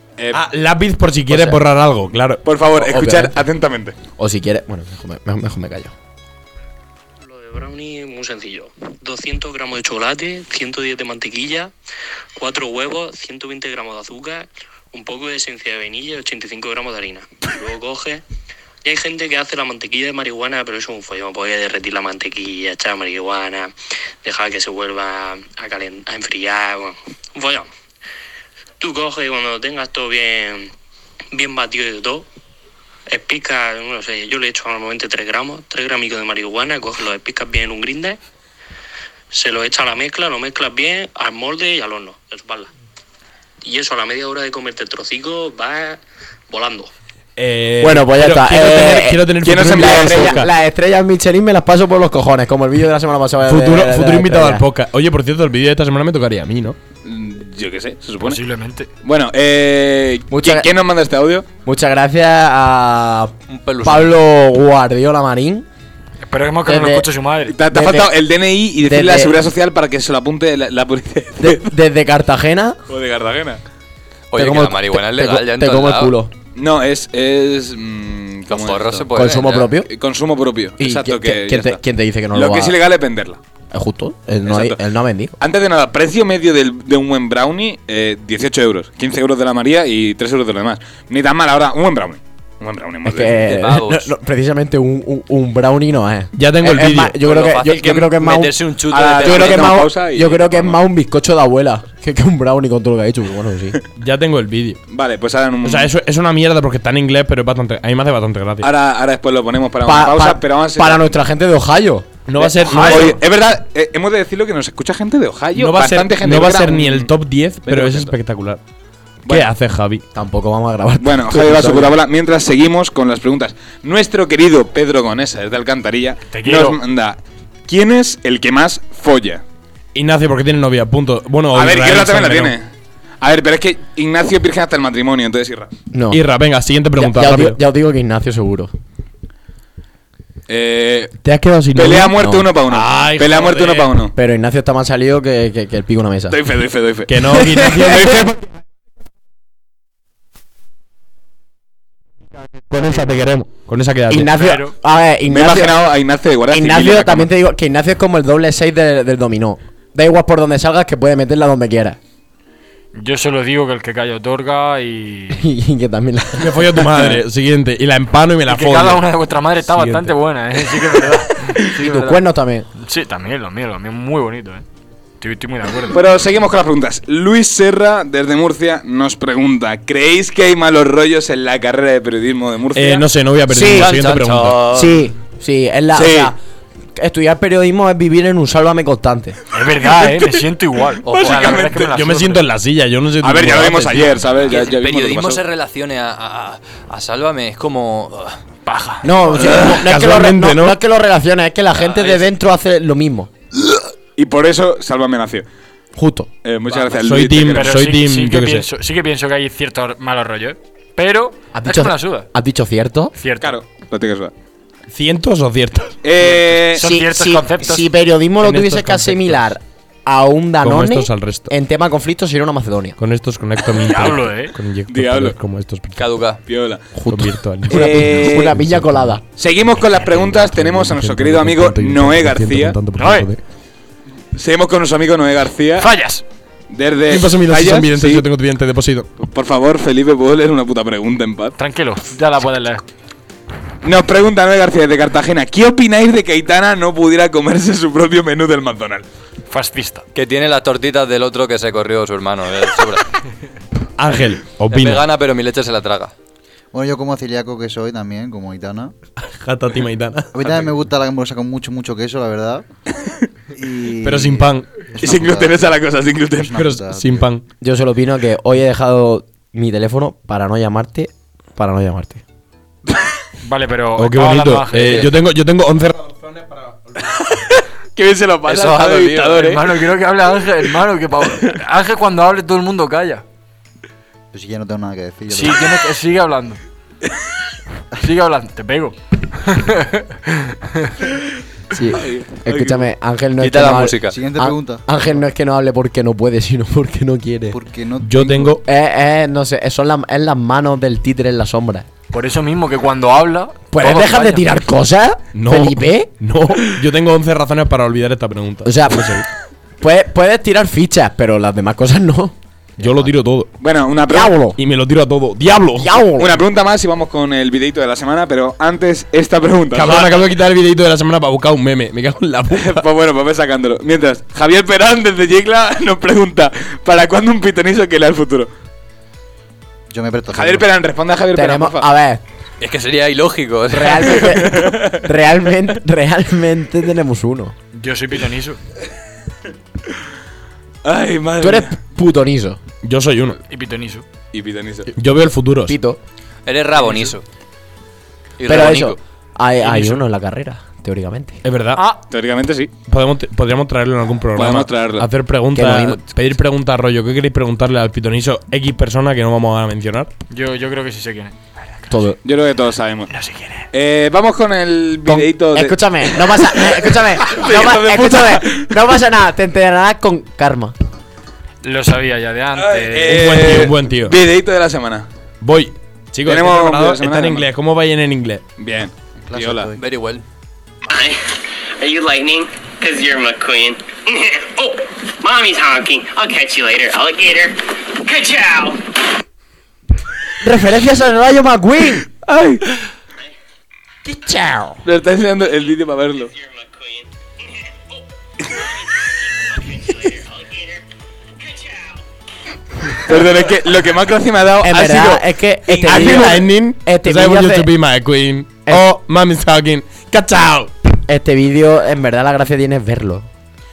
Eh, Pues, Ah, lápiz por si quieres sea, borrar algo, claro. por favor, o- escuchar obviamente. atentamente. O si quieres, bueno, mejor me, mejor- mejor me callo. Lo de brownie es muy sencillo. 200 gramos de chocolate, 110 de mantequilla, 4 huevos, 120 gramos de azúcar, un poco de esencia de vainilla y 85 gramos de harina. Luego coges... Y hay gente que hace la mantequilla de marihuana, pero eso es un follón. Podéis derretir la mantequilla, echar marihuana, dejar que se vuelva a, calen- a enfriar. Bueno, un follón. Tú coges y cuando lo tengas todo bien, bien batido y todo, Espica, no sé, yo le he hecho normalmente 3 gramos, 3 gramitos de marihuana, coge los espicas bien en un grinder, se lo echa a la mezcla, lo mezclas bien al molde y al horno, de espalda. Y eso a la media hora de comerte el trocico va volando. Eh, Bueno, pues ya quiero- está. Quiero Eh, tener, eh, quiero tener ¿quién nos futuro envía invitado Las estrella? al estrellas, podcast. las estrellas Michelin me las paso por los cojones, como el vídeo de la semana pasada. de- Futuro, de- de futuro las invitado al estrellas. podcast. Oye, por cierto, el vídeo de esta semana me tocaría a mí, ¿no? Mm, Yo qué sé, se supone. Posiblemente. Bueno, eh, Mucha- ¿quién, quién nos manda este audio? Muchas gracias a Un pelusón. Pablo Guardiola Marín. Esperemos que Eh, no lo Desde- escuche su madre. Te, te ha Desde- faltado el DNI y decirle a la desde- Seguridad Social para que se lo apunte la, la policía de- desde Cartagena. o de Cartagena. Oye, Te que como- la marihuana es te- legal te- ya en te todos como el lados. culo. No, es. es mm, Los ¿cómo porros es se esto? Eh, pueden. Consumo ya. propio. Consumo propio. ¿Y Exacto. quién- que quién ya te- está. quién te dice que no lo lo que va es a- ilegal es venderla. Es justo, él no, ha- Exacto. él no ha vendido. Antes de nada, precio medio del- de un buen brownie: eh, 18 euros. 15 euros de la María y 3 euros de lo demás. Ni tan mal ahora, un buen brownie. Un buen brownie, Es hemos de que de no- pavos. no, precisamente un, un- un brownie no es. eh, Ya tengo Es- el es vídeo. más, Yo Con creo lo que- yo- fácil yo creo que es más un- Meterse un chute Ah, de yo creo que es Hacemos más, pausa y yo creo que es vamos. más un bizcocho de abuela que, que un brownie con todo lo que ha hecho. Bueno, sí. Ya tengo el vídeo. decir. Vale, pues ahora en un. O sea, eso es una mierda porque está en inglés, pero es bastante. A mí me hace bastante gracia. ahora, ahora después lo ponemos para Pa- una pausa, pa- pero vamos a para nuestra gente de Ohio. no va a ser. No va a eh, Oye, ser- es verdad, eh, hemos de decirlo que nos escucha gente de Ohio. no va a ser, bastante gente no va a creo que ser era ni un- el top 10, pero es 20%. espectacular. ¿Qué Bueno. hace Javi? Tampoco vamos a grabar. Bueno, tanto Javi va a su episodio. puta bola. Mientras seguimos con las preguntas. Nuestro querido Pedro Gonesa, es de Alcantarilla, quiero. nos manda: ¿Quién es el que más folla? Ignacio, porque tiene novia, punto. Bueno, a ver, Israel ¿qué hora también la San tiene? Menón. A ver, pero es que Ignacio es virgen hasta el matrimonio, entonces Irra. No. Irra, venga, siguiente pregunta, Ya, ya os rápido. digo- ya os digo que Ignacio seguro. Eh, ¿Te has quedado sin pelea a novia? muerte No. uno para uno. pelea a muerte uno para uno. Pero Ignacio está más salido que, que- que el pico en una mesa. Doy fe, doy fe, doy fe. Que no, Ignacio. Doy fe porque- Con esa te queremos. Con esa quédate. Ignacio, a ver, Me he Ignacio, imaginado a Ignacio de guardia civil en Ignacio la también te cama. digo que Ignacio es como el doble 6 del, del dominó. Da igual por donde salgas que puede meterla donde quiera. Yo solo digo que el que calla otorga y. Y, que también la... Me follo a tu madre. Siguiente. Y la empano y me la y que follo. Eh, cada una de vuestras madres está Siguiente. bastante buena, ¿eh? Sí, que es verdad. Sí, que Y es tus verdad. cuernos también. Sí, también los míos, los míos muy bonitos, ¿eh? Estoy, estoy muy de acuerdo. Pero seguimos con las preguntas. Luis Serra, desde Murcia, nos pregunta: ¿Creéis que hay malos rollos en la carrera de periodismo de Murcia? Eh, no sé, no voy a perder. Sí. la Chan, siguiente chan, pregunta. Sí, sí, es la. o Sí. sea, estudiar periodismo es vivir en un sálvame constante. Es verdad, ¿eh? Me siento igual. O sea, la verdad es que la Yo me sube. siento en la silla, yo no sé. A ver, ya lo vimos ayer, ¿sabes? Que Ya, el ya vimos lo que periodismo pasó. se relacione a, a, a- a Sálvame, es como. uh, Paja. No, o sea, no, no es que lo re- Casualmente, no- ¿no? no es que lo relaciones, es que la gente de dentro hace lo mismo. Y por eso, Sálvame nació. Justo. Eh, muchas gracias, soy Luis. te team- queremos. Pero soy sí, team, sí yo que qué sé. pienso, sí que pienso que hay ciertos malos rollos, ¿eh? pero ¿Has es que dicho, me la suda. ¿Has dicho cierto? Cierto. Claro, lo tienes que saber. ¿Cientos o ciertos? Eh, Son ciertos conceptos. Si periodismo lo En estos tuviese que conceptos. asimilar a un Danone estos al resto. en tema conflictos sería una Macedonia. Con estos conecto mi Diablo, internet, eh. Con inyecto Diablo. pelos Como estos pinchos. caduca. piola. Con virtual. Una, Eh, pi- una piña colada. Seguimos con las preguntas. Tenemos a nuestro querido amigo Noé García. Noé. Seguimos con nuestro amigo Noé García. Fallas. Desde. ¿Qué pasa, mira? Si Fallas, son videntes, eh, sí. yo tengo tu diente de Poseidón. Por favor, Felipe, ¿puedo leer una puta pregunta en paz? Tranquilo, ya la puedes leer. Nos pregunta Noé García desde Cartagena: ¿Qué opináis de que Aitana no pudiera comerse su propio menú del McDonald's? Fascista. Que tiene las tortitas del otro que se corrió su hermano. eh, sobra. Ángel, Es opina. vegana, pero mi leche se la traga. Bueno, yo como celíaco que soy también, como Itana. Jata timaitana. A mí también me gusta la hamburguesa con mucho, mucho queso, la verdad. Y- Pero sin pan. Es Y una sin gluten, putada. esa es la cosa, sin gluten. una Pero putada, sin tío. pan. Yo solo opino que hoy he dejado mi teléfono para no llamarte, para no llamarte. Vale, pero. Oh, qué estaba hablando bonito. Ángel. Eh, yo tengo, yo tengo 11 Qué bien se lo pasa. Eso al ha dolido, dictador, ¿eh? Hermano, quiero que hable Ángel, hermano, que pa- Ángel cuando hable todo el mundo calla. Yo sí que no tengo nada que decir. yo Sí, lo- tiene que- sigue hablando. Sigue hablando, te pego. Sí. Escúchame, Ángel no Quita es que la no hable- música. Siguiente Á- pregunta. Ángel no es que no hable porque no puede, sino porque no quiere. Porque no Yo tengo. Eh, eh, no sé, eh, son las- es las manos del títere en la sombra. Por eso mismo que cuando habla. ¿Puedes todos dejar Pues de callan. tirar cosas, No. Felipe? No. Yo tengo 11 razones para olvidar esta pregunta. O sea, puedes, puedes tirar fichas, pero las demás cosas no. Yo lo tiro todo. Bueno, una pregunta. ¡Diablo! Y me lo tiro a todo. ¡Diablo! ¡Diablo! Una pregunta más y vamos con el videito de la semana, pero antes esta pregunta. Cabrón, acabo de quitar el videito de la semana para buscar un meme. Me cago en la puta. Pues bueno, pues ve sacándolo. Mientras, Javier Perán desde Yecla nos pregunta: ¿Para cuándo un pitonizo que lea el futuro? Yo me presto. Javier Perán, responde a Javier Perán. Tenemos, porfa. a ver, Es que sería ilógico. o sea. realmente, realmente, realmente tenemos uno. Yo soy pitoniso. Ay, madre. Tú eres mía. putoniso, Yo soy uno. Y pitoniso. Y pitonizo. Yo veo el futuro. pito. Eres rabonizo. Y Pero rabonico. eso, hay, hay uno en la carrera, teóricamente. Es verdad. Ah, Teóricamente sí. Podemos, podríamos traerlo en algún programa. Podemos traerlo. Hacer Que lo preguntas, mismo- pedir preguntas, rollo. ¿Qué queréis preguntarle al pitoniso X persona que no vamos a mencionar? yo, yo creo que sí sé quién es. Todo. Yo creo que todos sabemos. No sé quién es. Eh, vamos con el Con- videito de. Escúchame, no pasa, eh, escúchame, no, Hijo pa- de puta. escúchame, no pasa nada, te enterarás con karma. Lo sabía ya de antes. Ay, eh, buen tío, un buen tío. Videito de la semana. Voy. Chicos, Tenemos estoy preparado, dos semanas está en de inglés. ¿Cómo vayan en inglés? Bien. Clase Viola. estoy. Very well. Are you lightning? Cause you're McQueen. oh, mommy's honking. I'll catch you later, alligator. Ka-chow! Referencias al Rayo McQueen. Ay, Chao. le está enseñando el vídeo para verlo. You're McQueen. oh, Perdón, es que lo que más gracia me ha dado En ha verdad, sido. es que este Are you vídeo- lightning? este Because I want vídeo you to hace- be my queen. Eh. Oh, mommy's talking. ¡Cachao! Este vídeo, en verdad, la gracia tiene es verlo.